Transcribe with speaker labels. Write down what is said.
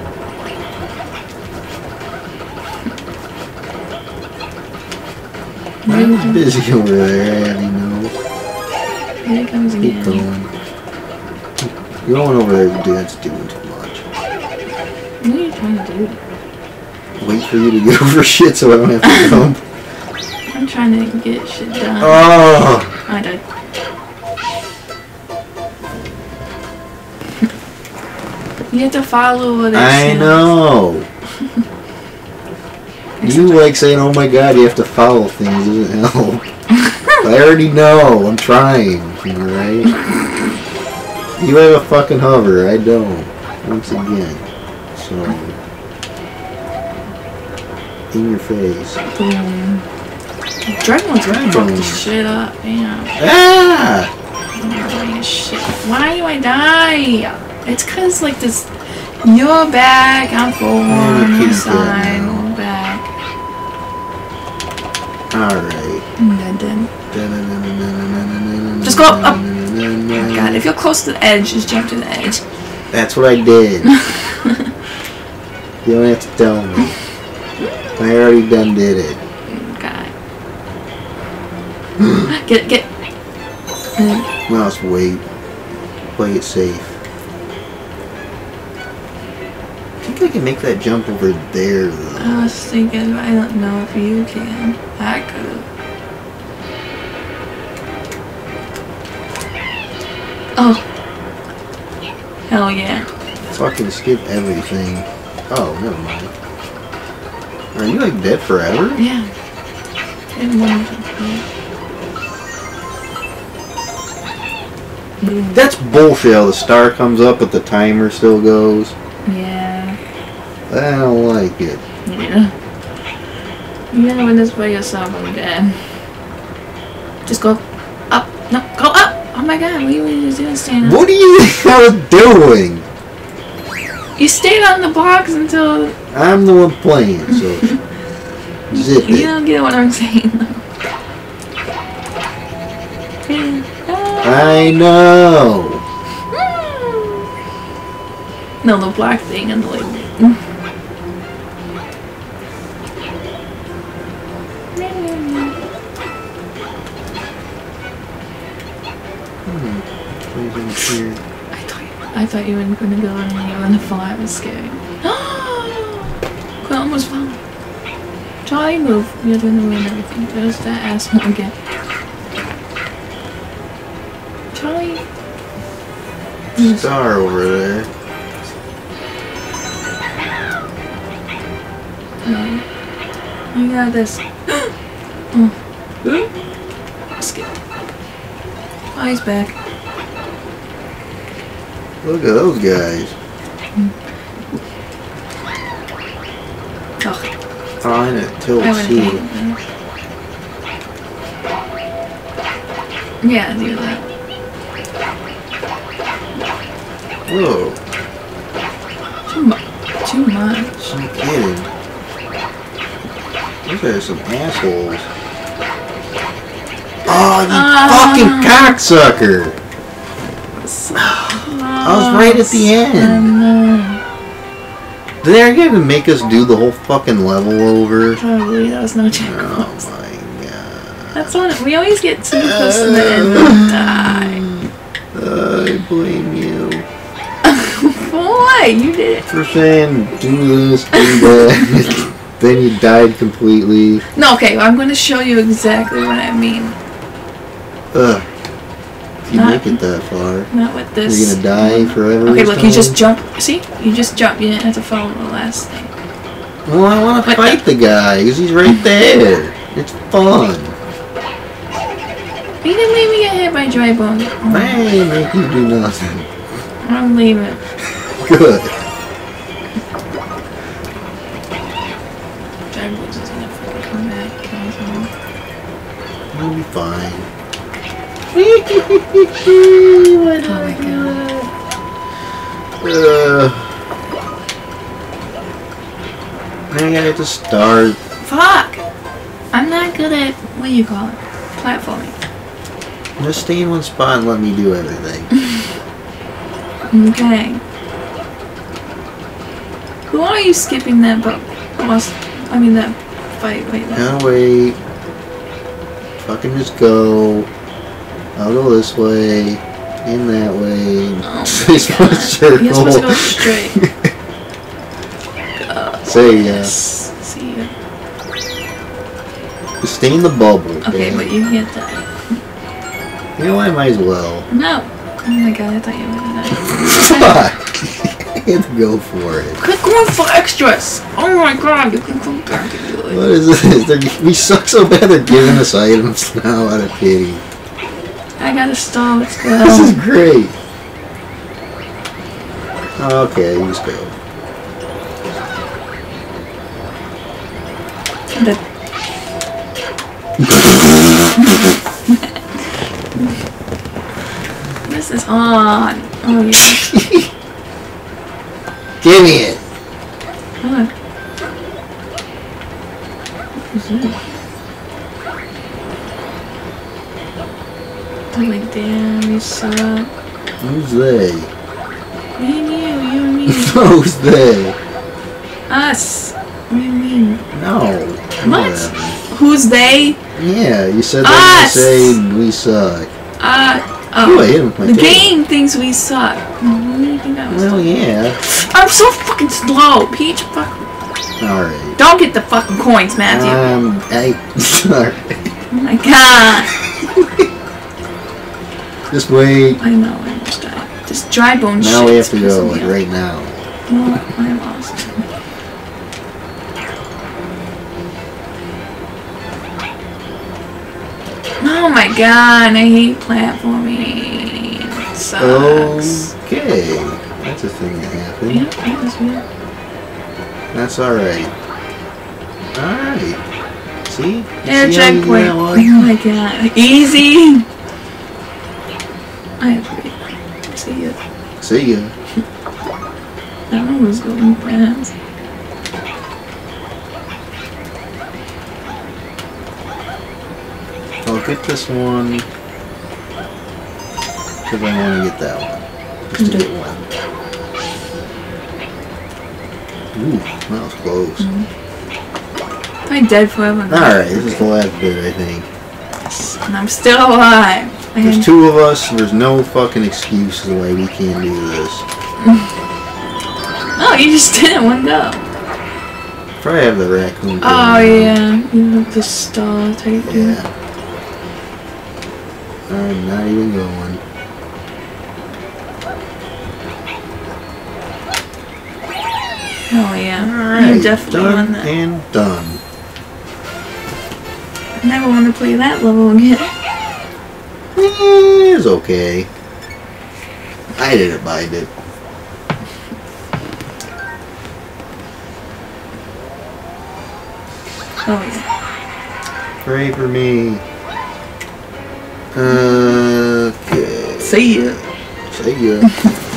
Speaker 1: I'm busy over there, you know.
Speaker 2: Here he comes
Speaker 1: Keep
Speaker 2: again.
Speaker 1: going. Going over there, dude, that's doing too much.
Speaker 2: What are you trying to do?
Speaker 1: Wait for you to get over shit so I don't have to jump.
Speaker 2: I'm trying to get shit done.
Speaker 1: Oh!
Speaker 2: I died. you have to follow this.
Speaker 1: I
Speaker 2: you
Speaker 1: know. You like saying, oh my god, you have to follow things, doesn't help. I already know, I'm trying, alright? You have a fucking hover, I don't. Once again. So. In your face.
Speaker 2: Boom. Dragon's gonna fuck this shit up. Damn.
Speaker 1: Ah!
Speaker 2: Oh, shit. Why do I die? It's cause like this. You're back. I'm forward.
Speaker 1: keep
Speaker 2: side.
Speaker 1: going now.
Speaker 2: I'm back.
Speaker 1: Alright.
Speaker 2: Dead. dead. Just go up, up. Oh, God, if you're close to the edge, just jump to the edge.
Speaker 1: That's what I did. you don't have to tell me. I already done did it.
Speaker 2: God. Get, get. Uh,
Speaker 1: Mouse, wait. Play it safe. I think I can make that jump over there, though.
Speaker 2: I was thinking, I don't know if you can. I could. Oh. Hell yeah.
Speaker 1: Fucking skip everything. Oh, never mind. Are you like dead forever?
Speaker 2: Yeah. It wanted to Boom.
Speaker 1: That's bullshit. how The star comes up, but the timer still goes.
Speaker 2: Yeah.
Speaker 1: I don't like it.
Speaker 2: Yeah. You gotta win this by yourself, I'm dead. Just go up. No, go up! Oh my god, what are you doing standing up?
Speaker 1: What are you doing?
Speaker 2: You stayed on the box until
Speaker 1: I'm the one playing, so zip
Speaker 2: you
Speaker 1: it.
Speaker 2: don't get what I'm saying.
Speaker 1: I know.
Speaker 2: No, the black thing and the like.
Speaker 1: Hmm, Who's in here?
Speaker 2: I thought you, I were gonna go and you were gonna fly. I was scared. Quit almost fell. Charlie, move. You're gonna ruin everything. There's that asshole again. Charlie.
Speaker 1: Star over there.
Speaker 2: No. You got this. oh. Skip. Oh, he's back.
Speaker 1: Look at those guys.
Speaker 2: Oh,
Speaker 1: Fine at Tilt
Speaker 2: I would
Speaker 1: C.
Speaker 2: hate that. Yeah, do that.
Speaker 1: Whoa,
Speaker 2: Too much. Too much.
Speaker 1: no kidding. Those are some assholes. Oh, you
Speaker 2: Ah.
Speaker 1: fucking cocksucker! I was right at the end. They're gonna make us do the whole fucking level over.
Speaker 2: Probably that was no
Speaker 1: Oh my god.
Speaker 2: That's on it. We always get too close to the end and
Speaker 1: I blame you
Speaker 2: die. Why? You did it.
Speaker 1: for saying do this, do that. then you died completely.
Speaker 2: No, okay. I'm going to show you exactly what I mean.
Speaker 1: Ugh. If you
Speaker 2: Not-
Speaker 1: make it that far,
Speaker 2: Not with this.
Speaker 1: you're gonna die forever.
Speaker 2: Okay, look. You just jump. See? You just jump. You didn't have to follow the last thing.
Speaker 1: Well, I want to fight the guy because he's right there. It's fun.
Speaker 2: You didn't make me get hit by dry bone.
Speaker 1: I ain't make you do nothing.
Speaker 2: I'll leave it.
Speaker 1: Good.
Speaker 2: Dry bones is gonna come back. Kill someone.
Speaker 1: You'll be fine.
Speaker 2: Oh my god.
Speaker 1: Uh, I gotta just start.
Speaker 2: Fuck! I'm not good at what do you call it? Platforming.
Speaker 1: Just stay in one spot and let me do everything.
Speaker 2: Okay. Who are you skipping that bo- boss? I mean that fight. Wait, that.
Speaker 1: Now wait. Fucking just go. I'll go this way. In that way. Space
Speaker 2: my
Speaker 1: circle.
Speaker 2: You're supposed to go straight.
Speaker 1: Say yeah.
Speaker 2: Yes. See ya.
Speaker 1: Just stay in the bubble.
Speaker 2: Okay, but you can't die.
Speaker 1: You know what? I might as well.
Speaker 2: No. Oh my god, I thought you were gonna die.
Speaker 1: Fuck. To go for it.
Speaker 2: Quit going for extras! Oh my god, you can come back and do
Speaker 1: What
Speaker 2: it.
Speaker 1: is this? They're, we suck so bad they're giving us items now out of pity.
Speaker 2: I gotta stall, let's
Speaker 1: This is great. Okay, you just go.
Speaker 2: The- this is on. Oh yeah.
Speaker 1: Give me it.
Speaker 2: Look. Who's that? I'm like, damn, you suck.
Speaker 1: Who's they?
Speaker 2: Me and you, you and me.
Speaker 1: Who's they?
Speaker 2: Us. What do you mean?
Speaker 1: No.
Speaker 2: What?
Speaker 1: Whatever.
Speaker 2: Who's they?
Speaker 1: Yeah, you said that
Speaker 2: Us!
Speaker 1: to say we suck.
Speaker 2: Uh,
Speaker 1: Oh, I
Speaker 2: oh.
Speaker 1: hit him with my
Speaker 2: The
Speaker 1: tail.
Speaker 2: game thinks we suck. What do you think I was
Speaker 1: Well,
Speaker 2: doing?
Speaker 1: yeah.
Speaker 2: I'm so fucking slow. Peach, fuck.
Speaker 1: Alright.
Speaker 2: Don't get the fucking coins, Matthew.
Speaker 1: Um, I. Alright.
Speaker 2: oh my god.
Speaker 1: Just wait.
Speaker 2: I know, I died. This dry bone shit.
Speaker 1: Now we have to go, like, right now.
Speaker 2: No, I lost. Oh my god, I hate platforming. It sucks.
Speaker 1: Okay. That's a thing that happened.
Speaker 2: Yeah, that was weird.
Speaker 1: That's alright. Alright. See?
Speaker 2: Yeah,
Speaker 1: See how you
Speaker 2: checkpoint. Oh my god. Easy! I agree. See ya. That one was going fast.
Speaker 1: I'll get this one. Because I want to get that one. Just to get mm-hmm. one. Ooh, that was close. Mm-hmm.
Speaker 2: I'm dead forever now.
Speaker 1: Alright, this is the last bit, I think.
Speaker 2: And I'm still alive.
Speaker 1: There's two of us, and there's no fucking excuse why we can't do this.
Speaker 2: oh, you just did it in one go.
Speaker 1: Probably have the raccoon.
Speaker 2: Oh yeah, you have the stall type.
Speaker 1: Yeah. I'm not even going.
Speaker 2: Oh yeah,
Speaker 1: Alright,
Speaker 2: you definitely
Speaker 1: done
Speaker 2: won that.
Speaker 1: and done.
Speaker 2: I never want to play that level again.
Speaker 1: It's okay. I didn't mind it.
Speaker 2: Oh yeah.
Speaker 1: Pray for me. Okay.
Speaker 2: See ya.
Speaker 1: See ya.